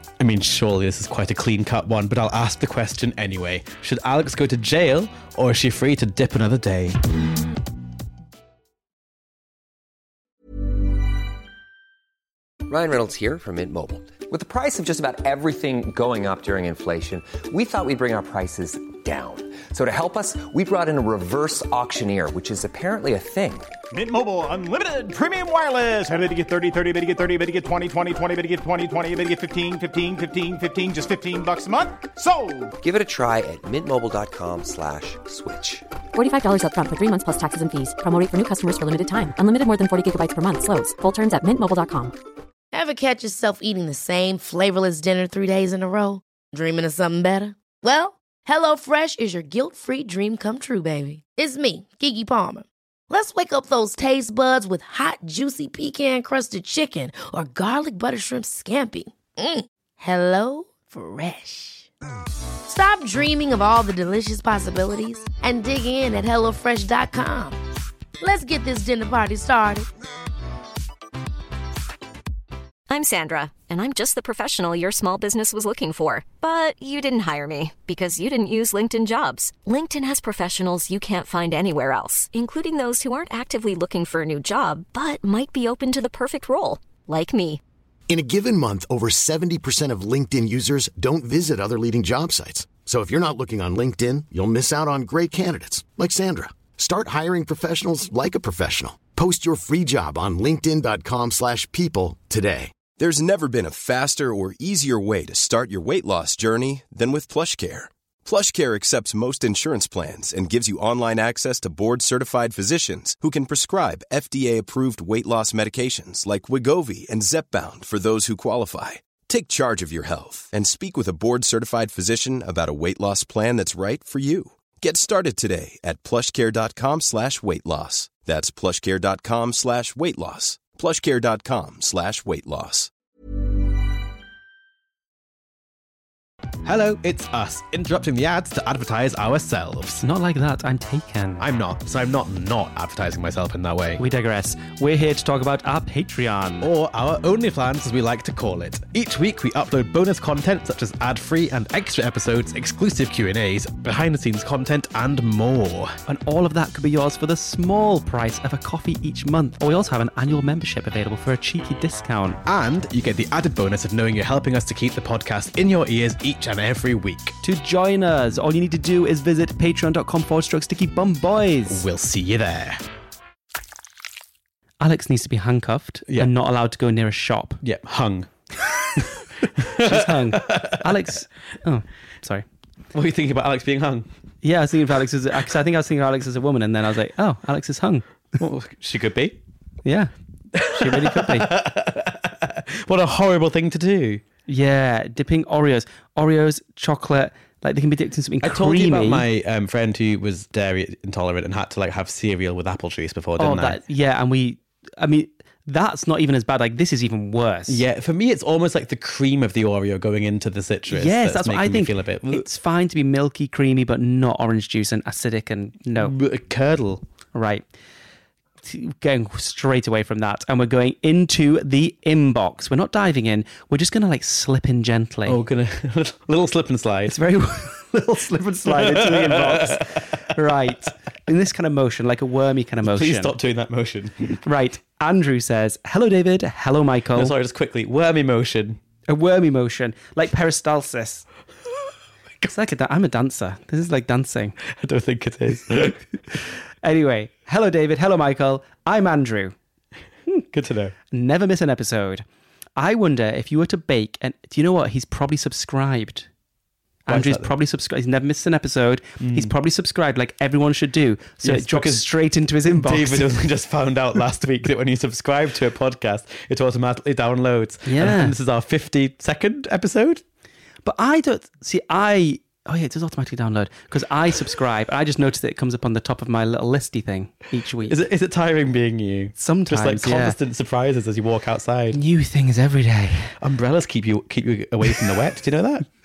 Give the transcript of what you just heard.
I mean, surely this is quite a clean cut one, but I'll ask the question anyway. Should Alex go to jail, or is she free to dip another day? Ryan Reynolds here from Mint Mobile. With the price of just about everything going up during inflation, we thought we'd bring our prices down. So to help us, we brought in a reverse auctioneer, which is apparently a thing. Mint Mobile unlimited premium wireless. Ready to get 30, 30, bit to get 30, bit to get 20, 20, 20, bit to get 20, 20, bit to get 15, 15, 15, 15 just 15 bucks a month. So, Give it a try at mintmobile.com slash switch. $45 upfront for three months plus taxes and fees. Promo rate for new customers for limited time. Unlimited more than 40 gigabytes per month. Slows. Full terms at mintmobile.com. Ever catch yourself eating the same flavorless dinner three days in a row? Dreaming of something better? Well, HelloFresh is your guilt free dream come true, baby. It's me, Gigi Palmer. Let's wake up those taste buds with hot, juicy pecan crusted chicken or garlic butter shrimp scampi. Mm. Hello Fresh. Stop dreaming of all the delicious possibilities and dig in at HelloFresh.com. Let's get this dinner party started. I'm Sandra, and I'm just the professional your small business was looking for. But you didn't hire me because you didn't use LinkedIn jobs. LinkedIn has professionals you can't find anywhere else, including those who aren't actively looking for a new job but might be open to the perfect role, like me. In a given month, over 70% of LinkedIn users don't visit other leading job sites. So if you're not looking on LinkedIn, you'll miss out on great candidates like Sandra. Start hiring professionals like a professional. Post your free job on linkedin.com/people slash people today. There's never been a faster or easier way to start your weight loss journey than with PlushCare. PlushCare accepts most insurance plans and gives you online access to board-certified physicians who can prescribe FDA-approved weight loss medications like Wigovi and Zepbound for those who qualify. Take charge of your health and speak with a board-certified physician about a weight loss plan that's right for you. Get started today at plushcare.com slash weight loss. That's plushcare.com slash weight loss. Plushcare.com slash weight loss. Hello, it's us, interrupting the ads to advertise ourselves. It's not like that. I'm taken. I'm not, so I'm not not advertising myself in that way. we digress. We're here to talk about our Patreon. or our OnlyFans as we like to call it. Each week we upload bonus content such as ad-free and extra episodes, exclusive Q&As, behind-the-scenes content and more. And all of that could be yours for the small price of a coffee each month. Or we also have an annual membership available for a cheeky discount. And you get the added bonus of knowing you're helping us to keep the podcast in your ears each and every week. To join us, all you need to do is visit patreon.com forward stroke sticky bum boys. We'll see you there. Alex needs to be handcuffed Yeah. and not allowed to go near a shop. Yep, hung. She's hung. Alex. Oh, sorry. What are you thinking about Alex being hung? Yeah, I was thinking of Alex as because I think I was thinking of Alex as a woman, and then I was like, oh, Alex is hung. Well, she could be. Yeah, she really could be. What a horrible thing to do. Yeah, dipping Oreos, Oreos, chocolate, like they can be dipped in something I told creamy. you about my um, friend who was dairy intolerant and had to like have cereal with apple juice before, oh, didn't I? that yeah, and we, I mean, that's not even as bad. Like this is even worse. Yeah, for me, it's almost like the cream of the Oreo going into the citrus. Yes, that's, what I making think. Me feel a bit It's fine to be milky, creamy, but not orange juice and acidic and no. a curdle. Right. Going straight away from that, and we're going into the inbox. We're not diving in. We're just going to like slip in gently. Oh, gonna little slip and slide. It's very little slip and slide into the inbox. Right. In this kind of motion, like a wormy kind of motion. Please stop doing that motion. Right. Andrew says, Hello, David. Hello, Michael. No, sorry, just quickly. Wormy motion. A wormy motion, like peristalsis. It's like a da- I'm a dancer. This is like dancing. I don't think it is. Anyway, hello, David. Hello, Michael. I'm Andrew. Good to know. Never miss an episode. I wonder if you were to bake, and do you know what? He's probably subscribed. Why is Andrew's that then? Hmm. probably subscribed. He's never missed an episode. He's probably subscribed like everyone should do. So Yes, it drops because straight into his inbox. David only just found out last week that when you subscribe to a podcast, it automatically downloads. And Yeah. this is our 52nd episode. But I don't see. I oh yeah, it does automatically download because I subscribe. and I just noticed that it comes up on the top of my little listy thing each week. Is it is it tiring being you? Just like Sometimes, yeah. Mm. constant surprises as you walk outside. new things every day? Umbrellas keep you keep you away from the wet. Do you know that?